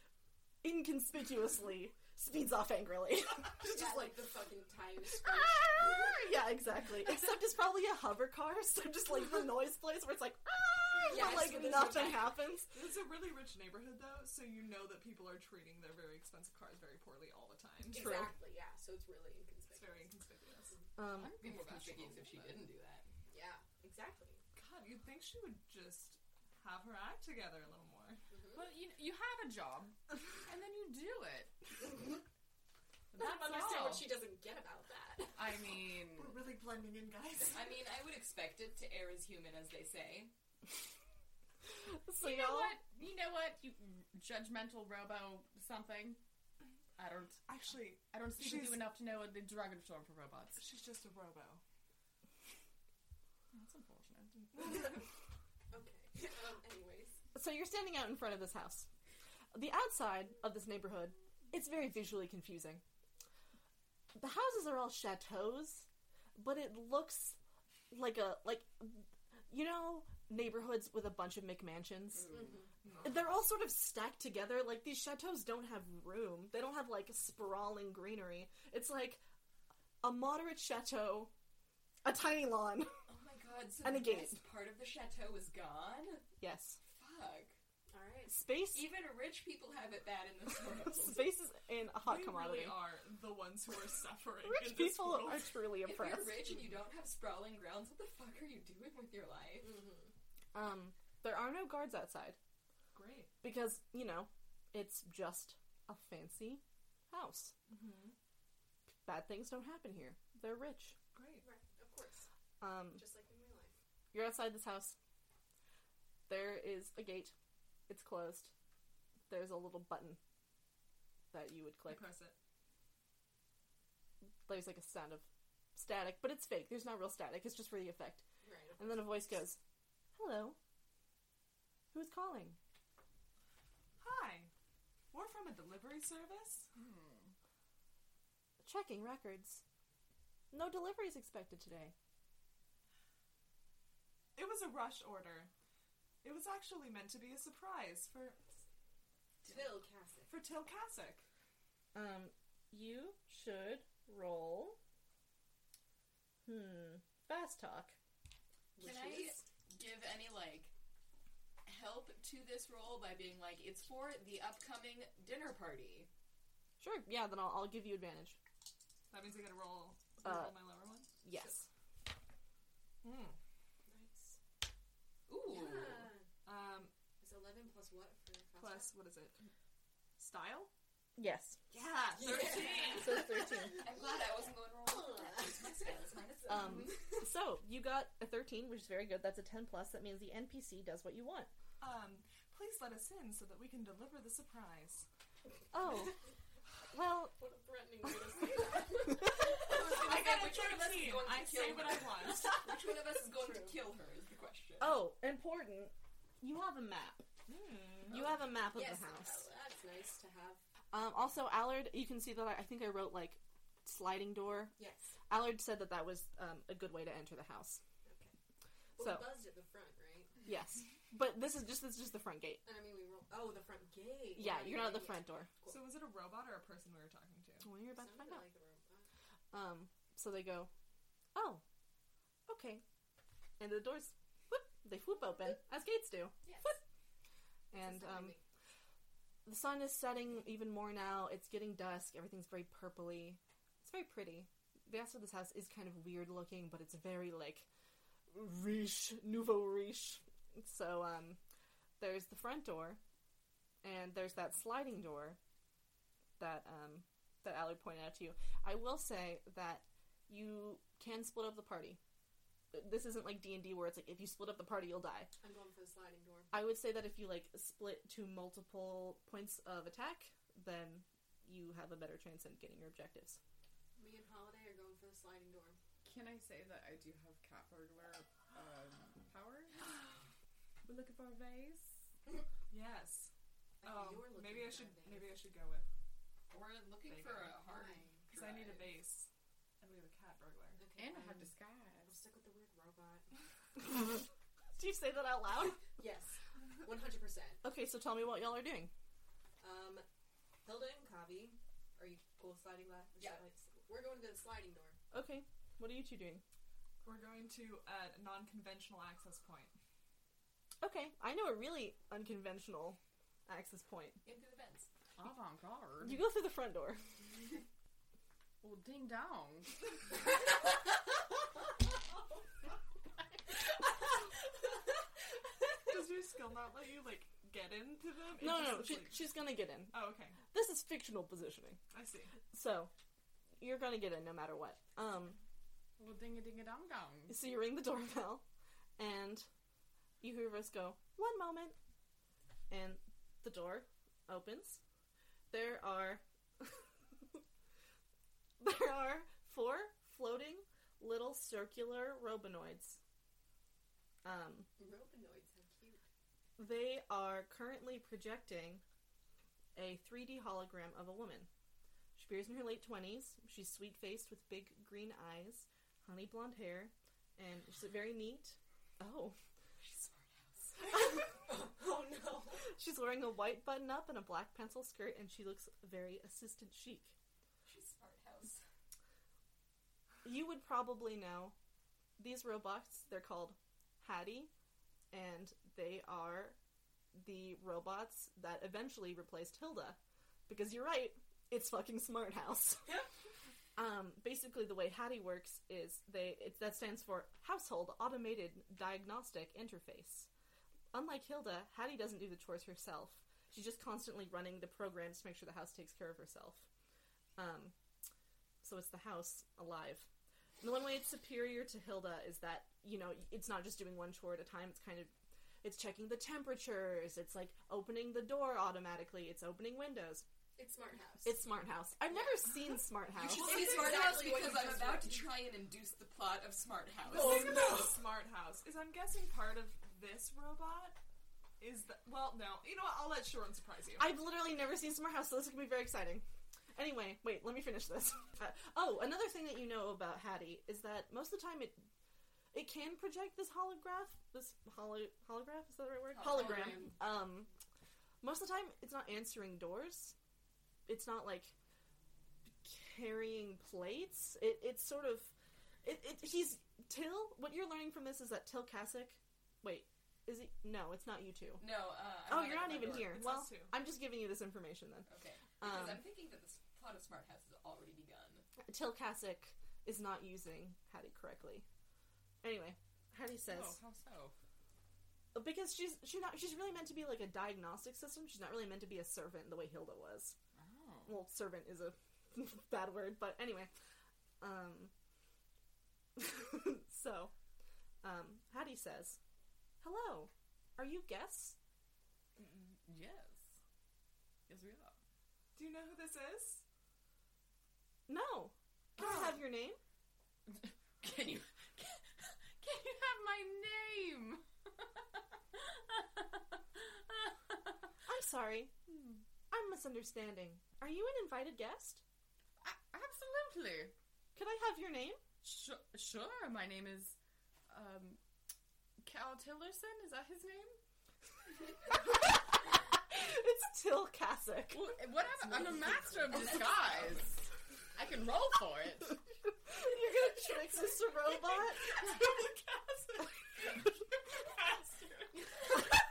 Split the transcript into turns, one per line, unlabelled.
inconspicuously speeds off angrily. She's
yeah,
just like,
the fucking tires.
"Ah!"
screech.
yeah, exactly. Except it's probably a hover car, so just like the noise place where it's like, ah,
Yeah,
but, like
so there's
nothing
no-
happens.
It's a really rich neighborhood, though, so you know that people are treating their very expensive cars very poorly all the time.
True.
Exactly. Yeah. So it's really inconspicuous.
It's very inconspicuous.
Um,
I'd be more conspicuous if she didn't do that.
Yeah. Exactly.
God, you'd think she would just have her act together a little more.
Mm-hmm.
Well, you, you have a job, and then you do it.
I don't
That's
understand
all.
what she doesn't get about that.
I mean,
really blending in, guys.
I mean, I would expect it to air as human as they say.
so
you know
y'all,
what? You know what? You judgmental robo something. I don't.
Actually,
I don't speak
She's-
with you enough to know the derogative term for robots.
she's just a robo.
That's unfortunate.
okay. Um, anyways.
so you're standing out in front of this house. The outside of this neighborhood, it's very visually confusing. The houses are all chateaus. but it looks like a like you know neighborhoods with a bunch of McMansions.
Mm-hmm.
They're all sort of stacked together. Like these chateaus don't have room. They don't have like sprawling greenery. It's like a moderate chateau, a tiny lawn.
Oh my god, so
And
the
a gate.
best part of the chateau is gone?
Yes,
Fuck.
All right.
space.
Even rich people have it bad in this world.
space is in a hot
we
commodity.
really are the ones who are suffering.
Rich
in this
people
world.
are truly
if you're
oppressed.
rich and you don't have sprawling grounds, what the fuck are you doing with your life?
Mm-hmm.
Um, there are no guards outside
great.
because you know it's just a fancy house.
Mm-hmm.
Bad things don't happen here. They're rich.
Great.
Right. Of course.
Um,
Just like in real life.
you're outside this house. There is a gate. It's closed. There's a little button that you would click.
I press it.
There's like a sound of static, but it's fake. There's not real static. It's just for the effect.
Right.
And then a voice goes, "Hello. Who's calling?"
Hi. We're from a delivery service.
Checking records. No deliveries expected today.
It was a rush order. It was actually meant to be a surprise for
Till Cassick.
for Till Kasich.
Um, you should roll. Hmm. Fast talk.
Can
Which
I
is-
give any, like, help to this role by being like, it's for the upcoming dinner party?
Sure. Yeah. Then I'll, I'll give you advantage.
That means I gotta roll,
Uh,
roll my lower one.
Yes.
Hmm.
Nice.
Ooh.
Yeah.
Um,
It's 11 plus what for fast
plus what is it? Style.
Yes.
Yeah,
Yeah.
thirteen.
So thirteen.
I'm glad I wasn't going wrong with that. It's my skills, mine is-
um. So you got a thirteen, which is very good. That's a ten plus. That means the NPC does what you want.
Um, please let us in so that we can deliver the surprise.
Oh. Well,
What a threatening way to say that.
I got a
which one of us is
thirteen.
going to
I
kill
say what I
her?
want.
Which one of us is going to kill her is the question.
oh, important. You have a map.
Hmm.
You have a map of
yes,
the house.
well, that's nice to have.
Um, also, Allard, you can see that I, I think I wrote like sliding door.
Yes.
Allard said that that was um, a good way to enter the house. So-
Okay. Well, we buzzed at the front, right?
Yes, but this is just this is just the front gate.
And I mean, we rolled. Oh, the front gate.
Yeah,
Right,
you're not at the
yeah.
front door.
Cool.
So was it a robot or a person we were talking to?
Well, you're about to find
Sounded
out.
like the Uh, robot.
Um, so they go, oh, okay, and the doors, whoop, they whoop open as gates do,
Yes.
and
Sounded
um,
like
the sun is setting even more now. It's getting dusk. Everything's very purpley. It's very pretty. The rest of this house is kind of weird looking, but it's very like riche, nouveau riche. So um, there's the front door, and there's that sliding door that um, that Allard pointed out to you. I will say that you can split up the party. This isn't like D and D where it's like if you split up the party you'll die.
I'm going for the sliding door.
I would say that if you like split to multiple points of attack, then you have a better chance in getting your objectives.
Me and Holiday are going for the sliding door.
Can I say that I do have cat burglar um, powers? We're looking for a vase.
Yes.
Like,
Oh,
you're looking
maybe I
for
should.
that
Maybe
vase.
I should go with
We're
There
looking
you
for
go.
a hard
because I need a
drive.
base, and we have a cat burglar.
Okay,
And I
um,
have
I'll
disguise.
stick with the weird robot.
Do you say that out loud?
Yes, 100%.
Okay, so tell me what y'all are doing.
Um, Hilda and Kavi, are you cool with sliding glass?
Yeah.
We're going to the sliding door.
Okay, what are you two doing?
We're going to a non-conventional access point.
Okay, I know a really unconventional access point.
In through the vents.
Avant garde.
You go through the front door.
Well, ding dong.
Does your skill not let you like get into them? It
No, no,
just
no.
looks
She,
like-
she's gonna get in.
Oh, okay.
This is fictional positioning,
I see.
so you're gonna get in no matter what. Um,
Well, ding a ding a dong dong.
so you ring the doorbell, and you hear us go, one moment, and the door opens. There are there are four floating little circular robonoids. Um,
Robinoids, how cute.
they are currently projecting a 3D hologram of a woman. She appears in her late 20s. She's sweet faced with big green eyes. honey blonde hair, and she's very neat. Oh,
oh no.
she's wearing a white button up and a black pencil skirt, and she looks very assistant chic.
She's smart house.
You would probably know these robots. They're called Hattie, and they are the robots that eventually replaced Hilda. Because you're right, it's fucking Smart House. Um, basically, the way Hattie works is they it, that stands for Household Automated Diagnostic Interface. Unlike Hilda, Hattie doesn't do the chores herself. She's just constantly running the programs to make sure the house takes care of herself. Um, so it's the house alive. And the one way it's superior to Hilda is that you know it's not just doing one chore at a time. It's kind of it's checking the temperatures. It's like opening the door automatically. It's opening windows.
It's smart house.
It's Smart House. I've never seen Smart House.
You
Well,
should see
that's
Smart House
exactly what
because
you
I'm
just
about to
wrote.
try and induce the plot of Smart House.
The
Oh,
thing about the smart house is I'm guessing part of this robot is the well, no, you know what? I'll let Sharon surprise you.
I've literally never seen Smart House, so this is gonna be very exciting. Anyway, wait, let me finish this. Uh, oh, another thing that you know about Hattie is that most of the time it it can project this holograph, this holo, holograph is that the right word? Hologram. Um, most of the time it's not answering doors. It's not like carrying plates. It, it's sort of it, it. He's Till. What you're learning from this is that Till Kasich. Wait, is he? No, it's not you two.
No, uh, I'm
Oh, you're
at
not
my
even
door.
here.
It's
Well,
us two.
I'm just giving you this information then.
Okay. Because
Um,
I'm thinking that the s- plot of Smart House has already begun.
Till Kasich is not using Hattie correctly. Anyway, Hattie says oh,
Oh, how so?
because she's she's not she's really meant to be like a diagnostic system. She's not really meant to be a servant the way Hilda was.
Oh.
Well, servant is a bad word, but anyway. Um, so, um, Hattie says, "Hello, are you guests?"
Yes. Yes, we are.
Do you know who this is?
No. Can I have your name?
Can you can, can you have my name?
I'm sorry. I'm misunderstanding. Are you an invited guest?
A- absolutely.
Could I have your name?
Sure, sure. My name is um Cal Tillerson. Is that his name?
it's Till Kasich.
Well, whatever. I'm a master of disguise. I can roll for it.
You're gonna trick Mr. Robot?